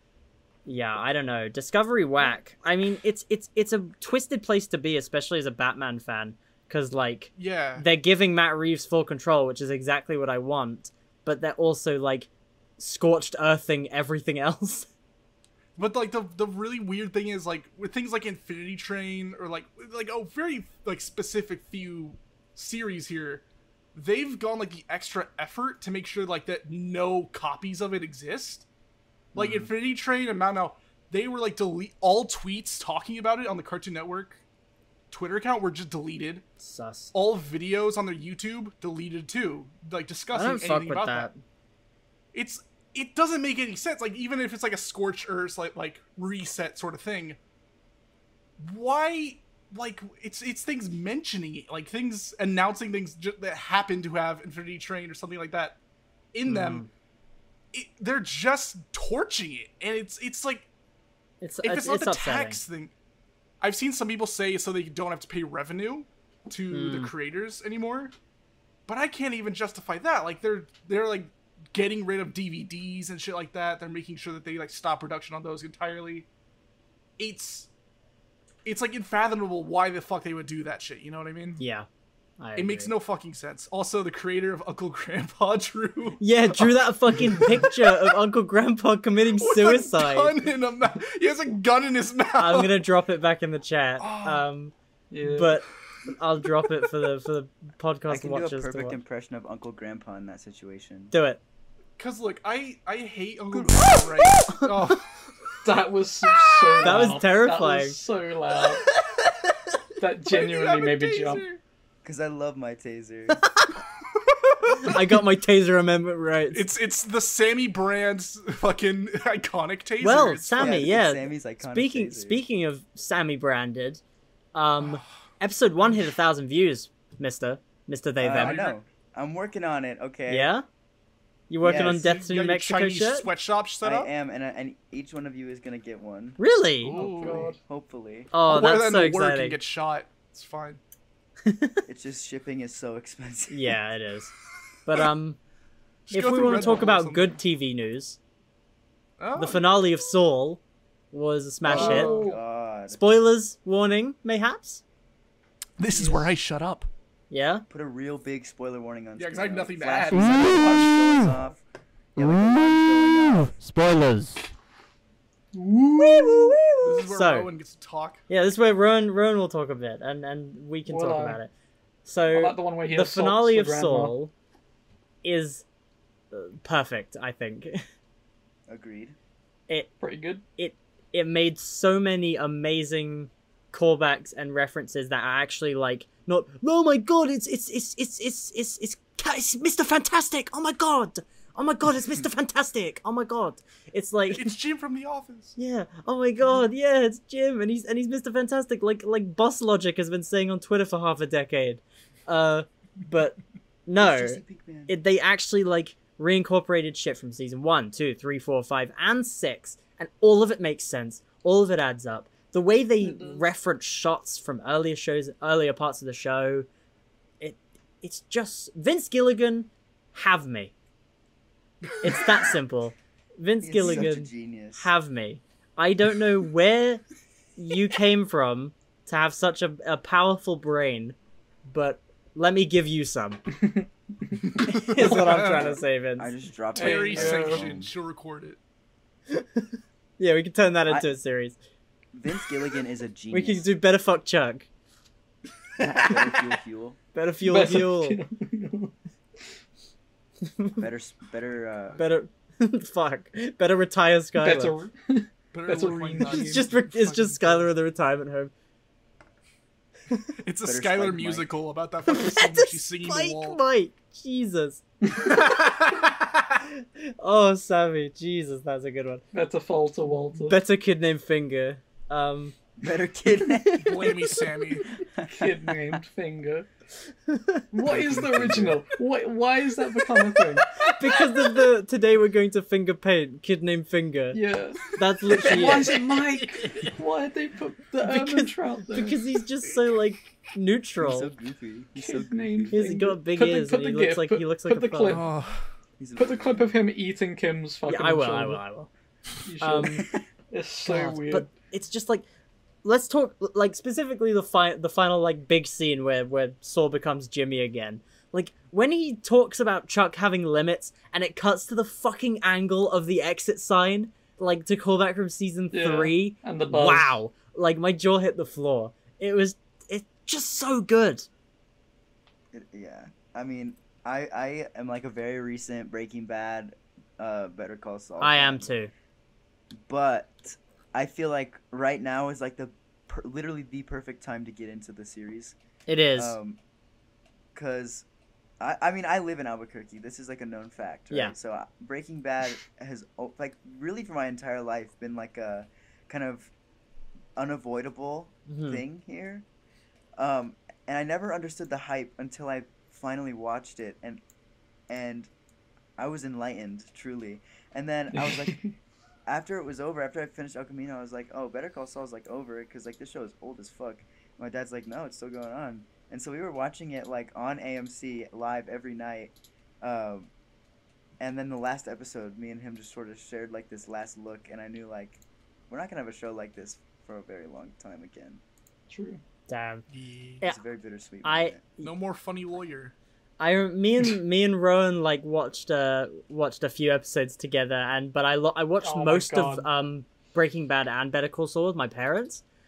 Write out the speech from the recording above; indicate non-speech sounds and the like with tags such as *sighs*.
yeah, I don't know. Discovery whack. I mean, it's it's it's a twisted place to be, especially as a Batman fan, because like Yeah. they're giving Matt Reeves full control, which is exactly what I want, but they're also like scorched earthing everything else. But like the the really weird thing is like with things like Infinity Train or like like a very like specific few series here, they've gone like the extra effort to make sure like that no copies of it exist. Like Mm-hmm. Infinity Train and Mao Mao, they were like delete all tweets talking about it on the Cartoon Network Twitter account were just deleted. Sus. All videos on their YouTube deleted too, like I discussing don't anything fuck with about that. it's it doesn't make any sense. Like even if it's like a scorch earth like like reset sort of thing, why like it's it's things mentioning it, like things announcing things ju- that happen to have Infinity Train or something like that in them. It, they're just torching it, and it's it's like It's if it's, it's, it's, not the upsetting. tax thing, I've seen some people say so they don't have to pay revenue to Hmm. the creators anymore. But I can't even justify that. Like they're they're like getting rid of DVDs and shit like that. They're making sure that they like stop production on those entirely. It's it's like unfathomable why the fuck they would do that shit. You know what I mean? Yeah. I It makes agree. no fucking sense. Also, the creator of Uncle *laughs* Grandpa *laughs* Drew. *laughs* Yeah, drew that fucking picture of Uncle Grandpa committing with a suicide. gun in a mou- he has a gun in his mouth. I'm gonna drop it back in the chat. Oh. Um, Yeah. but I'll drop it for the for the I podcast can do a watchers to perfect watch. impression of Uncle Grandpa in that situation. Do it. Cause look, I I hate Uncle Grandpa. Right? *laughs* *laughs* Oh, that was so, so loud. That was That terrifying. was so loud. That genuinely made me jump. Cause I love *laughs* my taser. I got my taser amendment right. It's it's the Sammy Brand's fucking *laughs* iconic taser. Well, It's Sam- Sammy, it's yeah. Sammy's iconic speaking taser. speaking of Sammy branded, *sighs* um, episode one hit a thousand views, Mister Mister Uh, They I Them. know. I'm working on it. Okay. Yeah, you working on Yes. fucking- you Death to got New your Mexico Chinese shit? sweatshop set I up. am, and I, and each one of you is gonna get one. Really? Ooh. Oh god. Hopefully, Oh, I'll wear that's that so to work and exciting. get shot. It's fine. it's just shipping is so *laughs* expensive. *laughs* Yeah, it *laughs* is. But um, Just if go we through want Red to talk Bull or about something. good TV news, Oh, the finale of Saul was a smash Oh. hit. God. Spoilers warning, mayhaps. this is where I shut up. Yeah. Put a real big spoiler warning on. Yeah, 'cause screen. I had nothing to Flashes, add. like, alarms Mm. going off. Yeah, like, alarms going off. Spoilers. This is where So- Rowan gets to talk. Yeah, this is where Rowan, Rowan will talk a bit, and, and we can talk Well, uh, about it. I So like the one where he the assaults finale the of grandma. Soul is uh, perfect. I think *laughs* Agreed. Pretty good. it made so many amazing callbacks and references that are actually like not. Oh my god! It's it's it's it's it's it's it's, Ca- it's Mr. Fantastic! Oh my god! Oh my god! *laughs* It's Mr. Fantastic! Oh my god! It's like It's Jim from The Office. *laughs* Yeah. Oh my god. Yeah, it's Jim, and he's and he's Mr. Fantastic. Like like Boss Logic has been saying on Twitter for half a decade. Uh, but It's no, just a pink man. it, they actually like reincorporated shit from season one, two, three, four, five, and six, and all of it makes sense. All of it adds up. The way they reference shots from earlier shows, earlier parts of the show, it it's just Vince Gilligan, have me. It's that simple. Vince He's Such a Gilligan genius. have me. I don't know where *laughs* you came from to have such a, a powerful brain, but let me give you *laughs* some. is what I'm trying to say, Vince. I just dropped Terry my There you go. sanctioned. She'll record it. Yeah, we can turn that I- into a series. Vince Gilligan is a We genius. can do better fuck Chuck. better fuel, fuel, Better fuel Better- fuel. *laughs* better, s- better. Uh, Better *laughs* fuck. Better retire Skylar. Better. Better That's a look like remix. that. It's just re- it's just Fucking- Skylar in the retirement home. It's a Better Skylar Spike musical about *laughs* that fucking song That's that a she's singing the Spike wall. Mike. *laughs* Jesus. *laughs* oh, Sammy. Jesus, that's a good one. Better Falter Walter. Better kid named Finger. Um, better kid. Blamey Sammy. kid named Finger. What is the original? What, why has that become a thing? because of the today we're going to finger paint kid named Finger. Yeah. That's literally Why it. is it Mike? Why did they put *laughs* the urban Because- trout there? because he's just so like He's neutral. so goofy. He's so Kid goofy. named He's Finger. got big Put the- ears put and the he looks gif, like put- he looks put like a the fuck. clip. Oh, He's a- Put the clip of him eating Kim's fucking yeah, I will, I shoulder. will, I will. You should. Um, it's so God, weird. But it's just like, let's talk like specifically the fi- the final like big scene where where Saul becomes Jimmy again. Like when he talks about Chuck having limits, and it cuts to the fucking angle of the exit sign, like to call back from season Yeah. three. And the buzz. Wow. Like my jaw hit the floor. It was it's just so good. It- yeah i mean i i am like a very recent breaking bad uh better call saul I am fan, too. but i feel like right now is like the per- literally the perfect time to get into the series It is. um because I, I mean i live in albuquerque this is like a known fact right? Yeah. so uh, breaking bad has o- like really for my entire life been like a kind of unavoidable Mhm. thing here. Um, and I never understood the hype until I finally watched it, and and I was enlightened truly. And then I was like, after it was over, after I finished El Camino, I was like, oh, Better Call Saul's like over because like this show is old as fuck. My dad's like, no, it's still going on. And so we were watching it like on AMC live every night. Um, and then the last episode, me and him just sort of shared like this last look, and I knew like we're not gonna have a show like this for a very long time again. True. Damn. Yeah. Yeah. It's a very bittersweet. I moment. No more funny lawyer. I *laughs* me and me and Rowan like watched uh watched a few episodes together and but I lo- I watched Oh my most of God. um Breaking Bad and Better Call Saul with my parents.